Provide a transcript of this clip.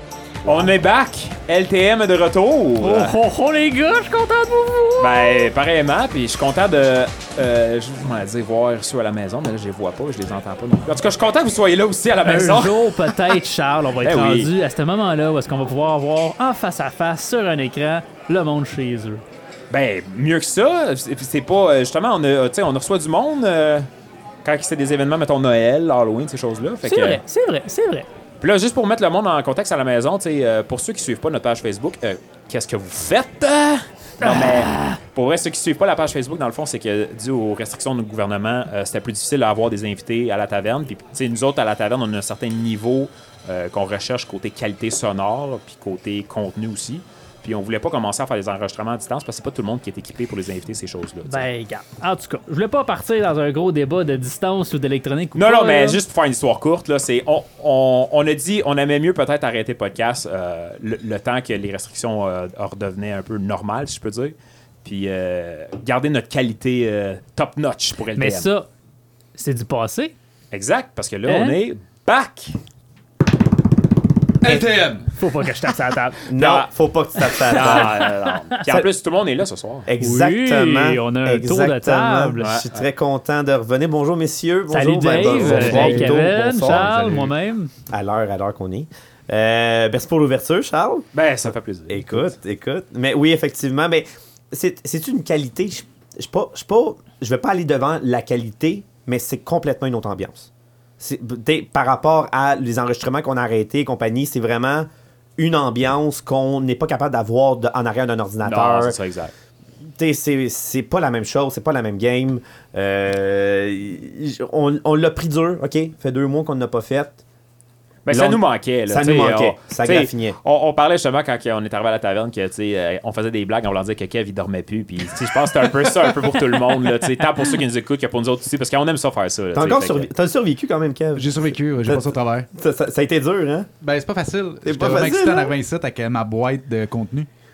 On est back! LTM est de retour! Oh, oh, oh, les gars, je suis content de vous voir. Ben, pareillement, puis je suis content de. Euh, je vais dire voir ceux à la maison, mais là, je les vois pas, je les entends pas. non plus. En tout cas, je suis content que vous soyez là aussi à la Un maison. jour, peut-être, Charles, on va être Ben oui. rendu à ce moment-là où est-ce qu'on va pouvoir voir en face à face, sur un écran, le monde chez eux. Ben, mieux que ça. C'est c'est pas. euh, Justement, on, a, euh, tu sais, on reçoit du monde euh, quand c'est des événements, mettons Noël, Halloween, ces choses-là. Fait C'est que- vrai, c'est vrai, c'est vrai. Puis là, juste pour mettre le monde en contexte à la maison, tu sais, euh, pour ceux qui suivent pas notre page Facebook, euh, qu'est-ce que vous faites? euh? Non, mais pour vrai, ceux qui suivent pas la page Facebook, dans le fond, c'est que, dû aux restrictions du gouvernement, euh, c'était plus difficile d'avoir des invités à la taverne. Puis, tu sais, nous autres, à la taverne, on a un certain niveau euh, qu'on recherche côté qualité sonore, là, puis côté contenu aussi. Puis, on voulait pas commencer à faire des enregistrements à distance parce que c'est pas tout le monde qui est équipé pour les invités, ces choses-là. tu sais. Ben, regarde. En tout cas, je voulais pas partir dans un gros débat de distance ou d'électronique. ou Non, pas, non, mais là. juste pour faire une histoire courte, là, c'est on, on- on a dit on aimait mieux peut-être arrêter le podcast euh, le, le temps que les restrictions euh, redevenaient un peu normales, si je peux dire. Puis euh, garder notre qualité euh, top notch pour LTM. Mais ça, c'est du passé. Exact, parce que là, Hein? on est back. LTM! Faut pas que je tape ça la table. Non, Non. faut pas que tu tapes ça. Ah, non, non. Eh, Puis en plus, tout le monde est là ce soir. Exactement. Oui, on a un tour de Exactement. table. Je suis très content de revenir. Bonjour, messieurs. Salut Bonjour, ben, Dave, ben, bonsoir, salut plutôt. Kevin, Bonsoir. Charles, Salut. moi-même. À l'heure, à l'heure qu'on est. Euh, merci pour l'ouverture, Charles. Ben, ça fait plaisir. Écoute, écoute. Mais oui, effectivement, mais c'est c'est une qualité. Je je suis pas, je suis pas, je vais pas aller devant la qualité, mais c'est complètement une autre ambiance. C'est- t'sais, Par rapport à les enregistrements qu'on a arrêtés et compagnie, c'est vraiment une ambiance qu'on n'est pas capable d'avoir de- en arrière d'un Non, ordinateur. Ah, c'est ça, exact. T'sais, c'est c'est pas la même chose, c'est pas la même game. Euh, y- on on l'a pris dur, ok? fait deux mois qu'on n'a pas fait. Ben, ça L'on- nous manquait. Là, ça tu sais, nous manquait. on- Ça tu sais, graffinait. On, on parlait justement quand on est arrivé à la taverne que, tu sais, euh, on faisait des blagues, on leur disait que Kev, il dormait plus. Puis, tu sais, je pense que c'était un peu ça, un peu pour tout le monde. Là, tu sais, tant pour ceux qui nous écoutent que pour nous autres aussi, parce qu'on aime ça faire ça. là, T'as tu sais, encore fait survi- que- t'as survécu quand même, Kev. J'ai survécu, j'ai T'as- passé au travers. Ça, ça- ça a été dur, hein? Ben, c'est pas facile. C'est J'étais pas vraiment facile, excité hein? d'arriver ici avec euh, ma boîte de contenu.